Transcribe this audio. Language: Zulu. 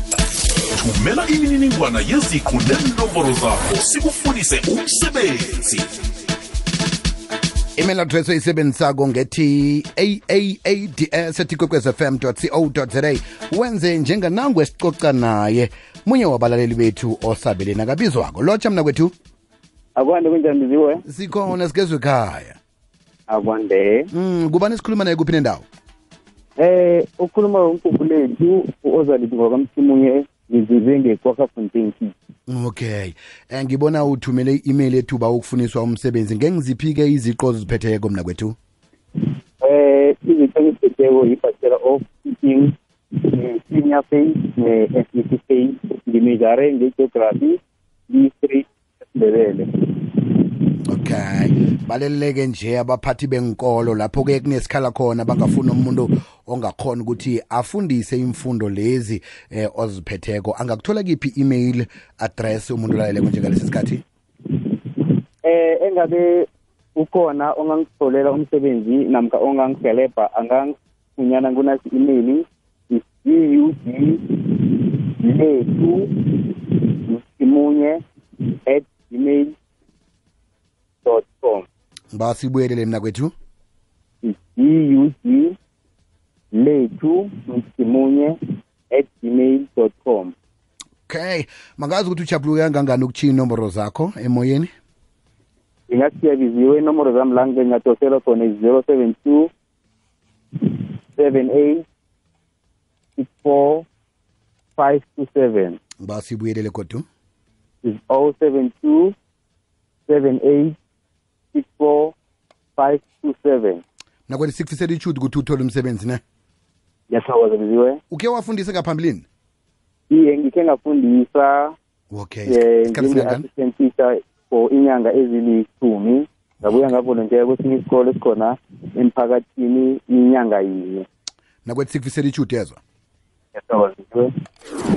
thumela imininingwana yeziqu nenomboro zakho sikufunise umsebenzi email address oyisebenzisako ngethi aaads fm co za wenze njenganangu esicoca naye munye wabalaleli bethu osabeleni akabizwako lotsha mna kwethu akwande kunjani biziwe sikhona sigezwe ekhaya akwande mm, kubani sikhuluma naye kuphi nendawo eh ukhuluma ngomkukhu lethu uozalithi kwakamsimunye ngizinze ngekwakafontein okay Eh, ngibona uthumele i-email ethuba ukufuniswa umsebenzi ngengiziphi-ke iziqo oziziphetheko mna kwethu eh izinto engizibetheko i-bachelor of teaching ne-senior phase ne-sec phase ngimejare ngegeography ngi-straight sindebele okay baleleke nje abaphathi benkolo lapho-ke kunesikhala khona bangafuni umuntu ongakhona ukuthi afundise imfundo lezi eh, oziphetheko angakuthola kiphi i-email address umuntu olaleleko njengalesi sikhathi eh engabe ukhona ongangitholela umsebenzi namkha ongangihelebha angangifunyana kunasi email i-gud lethu simunye at gmail dot com basibuyelele mna kwethu i-gud lethu simunye at gmail dot com okay mangazi ukuthi ujabuluke kangangani ukutshiya inomboro zakho emoyeni ngingasiyabiziwe inomoro zami la ngingatosela khona i-zero seven two seven eight six four five two seven basibuyelele kodwa is oh seven two seven eight six four five two seven nakwena sikufisela ichuti ukuthi uthole umsebenzi ne ngiyathokoza biziwe ukhe wafundise ngaphambilini iye ngikhe ngafundisa okay eh, isikhathi singangani njenge-assistant teacher for inyanga ezilithumi ngabuya ngavolonteya kwesinye isikolo esikhona emphakathini inyanga yinye nakwethi sikufisela ichuti yezwa ngiyathokoza biziwe